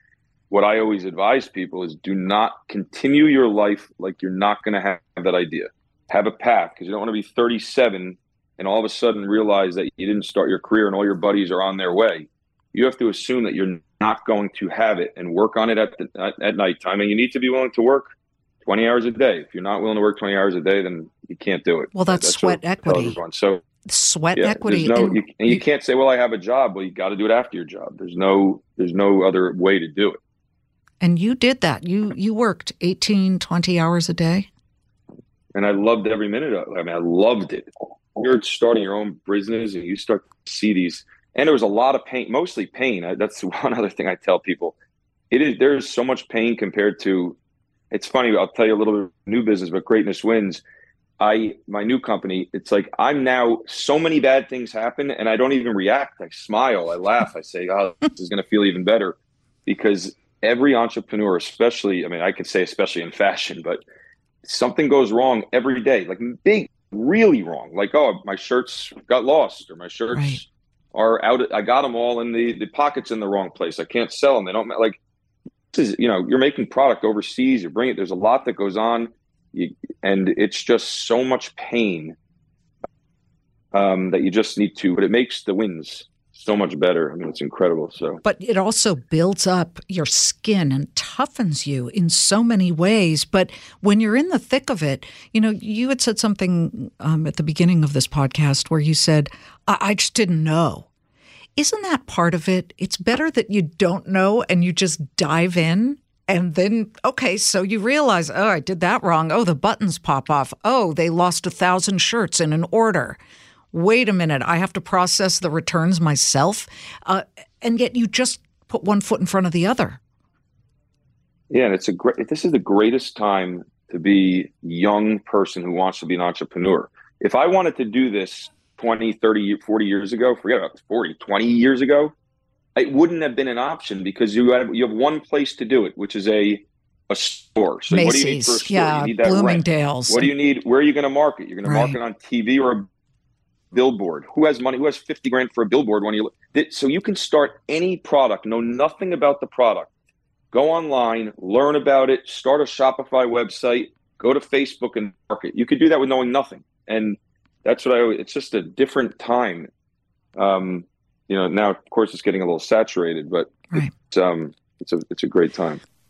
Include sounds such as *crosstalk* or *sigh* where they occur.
what I always advise people is do not continue your life like you're not going to have that idea. Have a path because you don't want to be 37 and all of a sudden realize that you didn't start your career and all your buddies are on their way. You have to assume that you're not going to have it and work on it at, the, at, at nighttime. And you need to be willing to work 20 hours a day. If you're not willing to work 20 hours a day, then you can't do it. Well, that's, that's sweat equity. So sweat yeah, equity. No, and you, and you, can't say, well, I have a job. Well, you got to do it after your job. There's no, there's no other way to do it. And you did that. You, you worked 18, 20 hours a day. And I loved every minute of it. I mean, I loved it. You're starting your own business and you start to see these and there was a lot of pain, mostly pain. That's *laughs* one other thing I tell people. It is there's so much pain compared to. It's funny. I'll tell you a little bit of new business, but greatness wins. I my new company. It's like I'm now so many bad things happen, and I don't even react. I smile, I laugh, I say, "Oh, *laughs* this is going to feel even better," because every entrepreneur, especially, I mean, I could say especially in fashion, but something goes wrong every day, like big, really wrong. Like, oh, my shirts got lost, or my shirts. Right are out. I got them all in the the pockets in the wrong place. I can't sell them. They don't like. This is you know you're making product overseas. You bring it. There's a lot that goes on, you, and it's just so much pain um, that you just need to. But it makes the wins so much better. I mean, it's incredible. So, but it also builds up your skin and toughens you in so many ways. But when you're in the thick of it, you know, you had said something um, at the beginning of this podcast where you said, I, I just didn't know." Isn't that part of it? It's better that you don't know and you just dive in and then, okay, so you realize, oh, I did that wrong. Oh, the buttons pop off. Oh, they lost a thousand shirts in an order. Wait a minute, I have to process the returns myself. Uh, and yet you just put one foot in front of the other. Yeah, and it's a great, this is the greatest time to be young person who wants to be an entrepreneur. If I wanted to do this 20, 30, 40 years ago, forget about 40, 20 years ago, it wouldn't have been an option because you have you have one place to do it, which is a a store. So Macy's, what do you need for a store? Yeah, you need that Bloomingdale's. Rent. What do you need? Where are you going to market? You're going right. to market on TV or a billboard. Who has money? Who has 50 grand for a billboard when you so you can start any product, know nothing about the product. Go online, learn about it, start a Shopify website, go to Facebook and market. You could do that with knowing nothing. And that's what I. It's just a different time. Um, you know, now of course it's getting a little saturated, but right. it's um, it's a it's a great time.